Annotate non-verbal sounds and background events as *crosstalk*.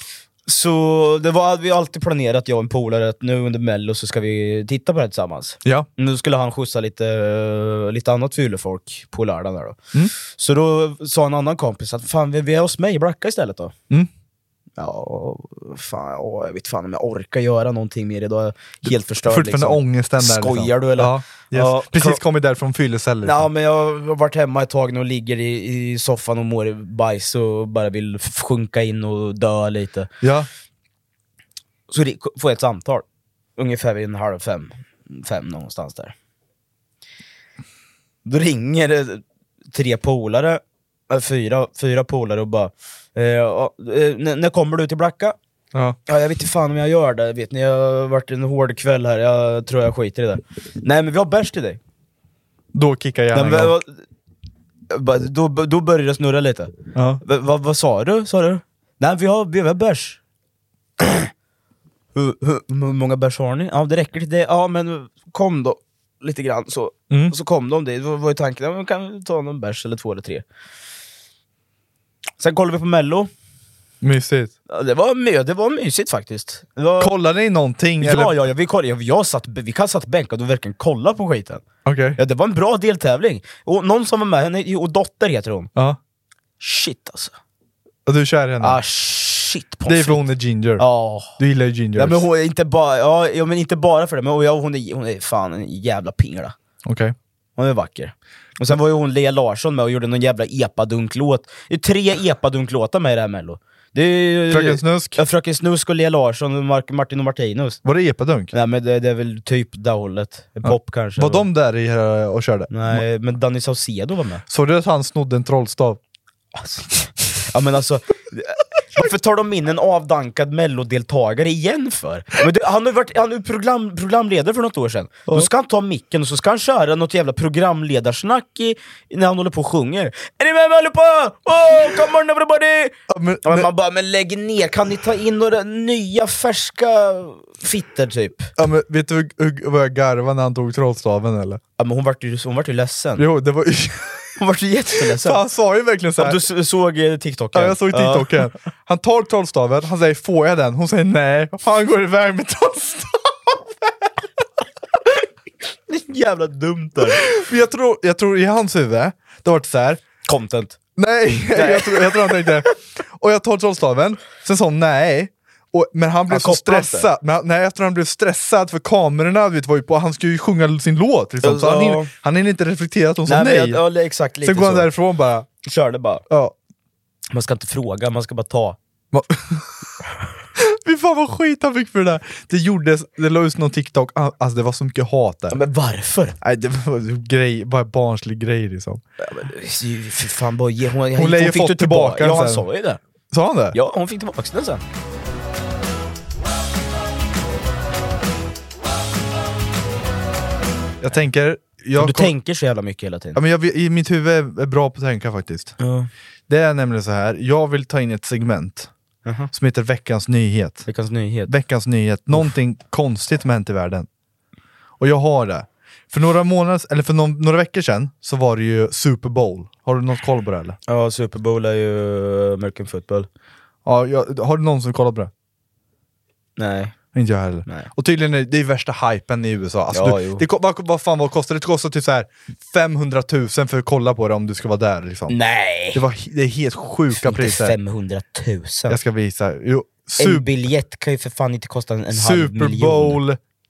så det var, vi har alltid planerat, jag och en polare, att nu under mello så ska vi titta på det här tillsammans. Ja. Nu skulle han skjutsa lite, eh, lite annat fyllefolk på lördagen. Där då. Mm. Så då sa en annan kompis att fan, vi, vi är hos mig i Blacka istället då. Mm. Ja, fan, åh, jag vet fan om jag orkar göra någonting mer idag. Jag är Helt förstörd Fortfarande liksom. ångesten där. Skojar liksom. du eller? Ja, yes. Ja, Precis klo- kommit där från fyllecell. Ja, Liksom. men jag har varit hemma ett tag nu och ligger i, i soffan och mår bajs och bara vill f- sjunka in och dö lite. Ja. Så ri- får jag ett samtal, ungefär vid en halv fem, fem någonstans där. Då ringer det tre polare, äh, fyra, fyra polare och bara eh, ja, eh, "När- När kommer du till Blacka?” Ja. Ja, jag vet inte fan om jag gör det, vet ni, jag har varit en hård kväll här, jag tror jag skiter i det. Nej men vi har bärs till dig. Då kickar Nej, hjärnan men, igång. vad- bara- då, då började det snurra lite. Ja. Va- va- vad sa du? Sa du? Nej, vi har, vi har bärs. hur, hur, hur många bärs har ni? Ja, det räcker till det. Ja, men kom då. Lite grann så. Mm. Och så kom de dit. Vad var ju tanken? Ja, men kan vi ta någon bärs eller två eller tre. Sen kollade vi på mello. Mysigt. Ja, det, var my, det var mysigt faktiskt. Det var, Kollade ni någonting? ja, eller? ja, ja, vi kollade. Jag, jag satt, vi kan satt bänkade och verkligen kollade på skiten. Okej. Ja, det var en bra deltävling. Och någon som var med, henne, jo, och Dotter heter hon. Ja. Shit alltså. Och du är kär i henne? Ah, shit på det är för hon är ginger. Ja. Du gillar ju gingers. Ja, men hon är inte bara, ja, ja, men inte bara för det, men hon, ja, hon, är, hon är fan en jävla pingla. Okej. Hon är vacker. Och sen var ju hon Lea Larsson med och gjorde någon jävla epadunk-låt. Det är tre epadunk-låtar med i det här mello. Det är, ju- Fröken Snusk? Ja, Fröken Snusk och Lea Larsson och Mark, Martin och Martinus. Var det epadunk? Nej men det, det är väl typ det hållet. Pop kanske. Var de där i, eh, och körde? Nej, men Danny Saucedo var med. Såg du att han snodde en trollstav? Ja men alltså, varför tar de in en avdankad mellodeltagare igen för? Men det, han har ju varit han är ju program, programledare för något år sedan. Då ska han ta micken och så ska han köra något jävla programledarsnack i, när han håller på och sjunger. Är ni med mig allihopa? Oh, come on everybody! men, Ja, men man bara, men lägg ner, kan ni ta in några nya färska fitter typ? ja, men, vet du hur- hur- vad jag garvade när han tog trollstaven eller? Ja, men hon vart ju, hon vart ju ledsen. Jo, det var Hon vart ju jätteledsen. Han sa ju verkligen *laughs* Ja, såhär. du s- såg eh, TikToken? Ja, jag såg TikToken. Han tar trollstaven, han säger får jag den? Hon säger nej. Han går iväg med *laughs* trollstaven. *laughs* Jävla dumt där. Men Jag tror, jag tror i hans huvud, det har varit såhär. Content. Nej, *laughs* Jag, tror, jag tror han tänkte. Och jag tar trollstaven, sen sa hon nej. Och, men han blev Han så kopplade inte. stressad, men han, nej, jag tror han blev stressad för kamerorna vet, var ju på, han skulle ju sjunga sin låt. Liksom. Så han Ja. hinner han hinner inte reflektera att hon sa Nej, nej. men jag, ja, exakt, lite sen går han så. därifrån bara. Körde bara. Ja. Man ska inte fråga, man ska bara ta. Ma- Vi fan vad skit han fick för det där. Det gjordes, det la ut någon TikTok, Ah, alltså det var så mycket hat där. Ja, men varför? Nej, det var *laughs* grej, bara barnslig grej liksom. Fy fan, bara ge, hon, Hon lär ju fått ju tillbaka den Ja, han sen. sa ju det. Sa han det? Ja, hon fick tillbaka den sen. Jag tänker... Jag Du kom- tänker så jävla mycket hela ja, tiden. men jag, vill- i mitt huvud är bra på att tänka faktiskt. Ja. Det är nämligen så här, jag vill ta in ett segment som heter veckans nyhet. Veckans nyhet. Veckans nyhet, någonting konstigt som hänt i världen. Och jag har det. För några månader, eller för någon, några veckor sedan så var det ju Super Bowl. Har du något koll på det eller? Ja, Super Bowl är eh, ju American football. Ja, jag, har du någon som kollar på det? Nej. Inte jag heller. Nej. Och tydligen är det är värsta hypen i USA. Alltså, Ja, du, jo. det, ko- vad, vad fan vad kostar det? Det kostar typ så här 500 000 för att kolla på det om du ska vara där. Liksom. Nej! Det, var, he- det är helt sjuka Inte priser. 500 000. Jag ska visa. Jo, En sup, biljett kan ju för fan inte kosta en, en halv Super miljon. Bowl